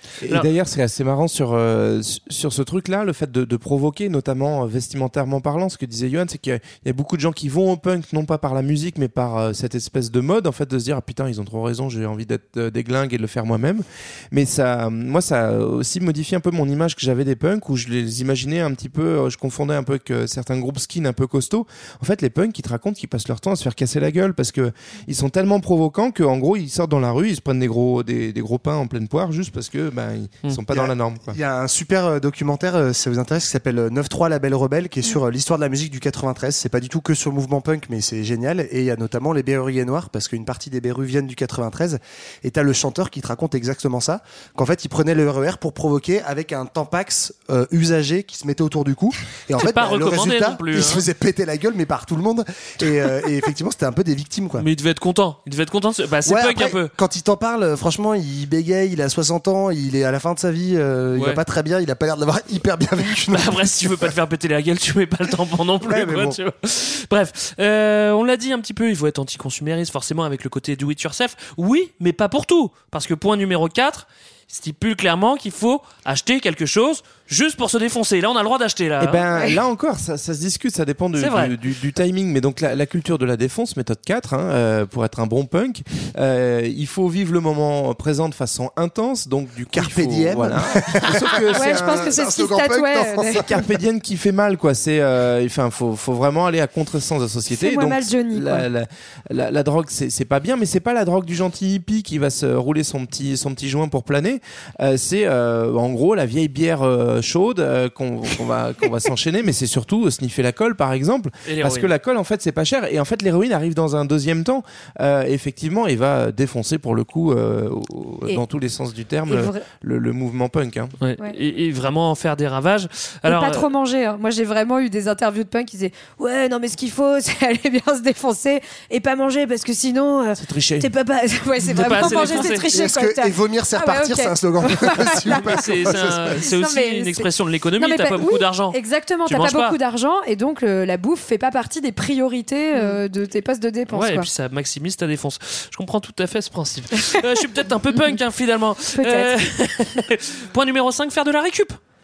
Et Alors- d'ailleurs, c'est assez marrant sur, euh, su- sur ce truc-là, le fait de, de provoquer, notamment euh, vestimentairement parlant, ce que disait Johan, c'est qu'il y, a- il y a beaucoup de gens qui vont au punk, non pas par la musique, mais par euh, cette espèce de mode, en fait, de se dire, ah, putain, ils ont trop raison, j'ai envie d'être euh, déglingue et de le faire moi-même. Mais ça, moi, ça a aussi modifié un peu mon image que j'avais des punks, où je les imaginais un petit peu, euh, je confondais un peu avec euh, certains groupes skin un peu costauds. En fait, les punks, ils te racontent qu'ils passent leur temps à se faire casser la gueule parce que ils sont tellement provocants qu'en gros, ils sortent dans la rue, ils se prennent des gros, des, des gros pains en pleine poire juste parce que, ben, ils, ils sont pas a- dans la norme, quoi. Il y a un super euh, documentaire, euh, si ça vous intéresse, qui s'appelle euh, 9-3 La Belle Rebelle, qui est sur euh, l'histoire de la musique du 93. C'est pas du tout que sur le mouvement punk, mais c'est génial. Et il y a notamment les Noirs, parce qu'une partie des Berrus viennent du 93. Et t'as le chanteur qui te raconte exactement ça. Qu'en fait, il prenait le RER pour provoquer avec un Tampax euh, usagé qui se mettait autour du cou. Et en fait, pas bah, le résultat, plus, il hein. se faisait péter la gueule, mais par tout le monde. Et, euh, et effectivement, c'était un peu des victimes, quoi. Mais il devait être content. Il devait être content. de Bah, c'est Ouais, un peu. Quand il t'en parle, franchement, il bégaye, il a 60 ans, il est à la fin de sa vie, euh, il Ouais. va pas très bien, il a pas l'air de l'avoir hyper bien vécu. Bah, après, si tu veux pas te faire péter la gueule, tu mets pas le tampon non plus. Ouais, mais quoi, bon. tu vois. Bref, euh, on l'a dit un petit peu, il faut être anticonsumériste forcément avec le côté do it yourself. Oui, mais pas pour tout. Parce que point numéro 4 stipule clairement qu'il faut acheter quelque chose juste pour se défoncer. Là, on a le droit d'acheter là. Eh hein. ben, là encore, ça, ça se discute, ça dépend du, du, du- du timing. Mais donc, la, la culture de la défonce, méthode 4, hein, euh, pour être un bon punk, euh, il faut vivre le moment présent de façon intense. Donc, du coup, Carpe faut, diem. Voilà. Sauf que Ouais, je pense que c'est ce qui se c'est Carpe diem qui fait mal, quoi. C'est, euh, enfin, faut, faut vraiment aller à contre-sens de la société. Donc, mal, Johnny, La, quoi. la, la- la drogue, c'est c'est pas bien, mais c'est pas la drogue du gentil hippie qui va se rouler son petit, son petit joint pour planer. Euh, c'est, euh, en gros, la vieille bière euh, chaude euh, qu'on qu'on va qu'on va s'enchaîner, mais c'est surtout euh, sniffer la colle par exemple, parce que la colle en fait c'est pas cher et en fait l'héroïne arrive dans un deuxième temps euh, effectivement et va défoncer pour le coup euh, au- Et- dans tous les sens du terme et le, vra- le- le mouvement punk. Hein. Ouais. Ouais. Et, et vraiment faire des ravages. Et Alors, pas trop manger. hein. Moi, j'ai vraiment eu des interviews de punk qui disaient Ouais, non, mais ce qu'il faut, c'est aller bien se défoncer et pas manger parce que sinon. euh, C'est tricher. T'es pas. pas... Ouais, c'est T'es pas vraiment assez manger, défoncé. c'est tricher. Est-ce quoi. que T'as- et vomir c'est Ah ouais, repartir ok. c'est un slogan Super. c'est c'est un- c'est Non, aussi mais une expression de l'économie. T'as pas- pas beaucoup oui, d'argent. Exactement, t'as pas pas. beaucoup d'argent et donc la bouffe fait pas partie des priorités euh, de tes postes de dépenses. Ouais, et puis ça maximise ta défense. Je comprends tout à fait ce principe. Euh, je suis peut-être un peu punk hein, finalement. Peut-être. Euh, Point numéro 5, faire de la récup.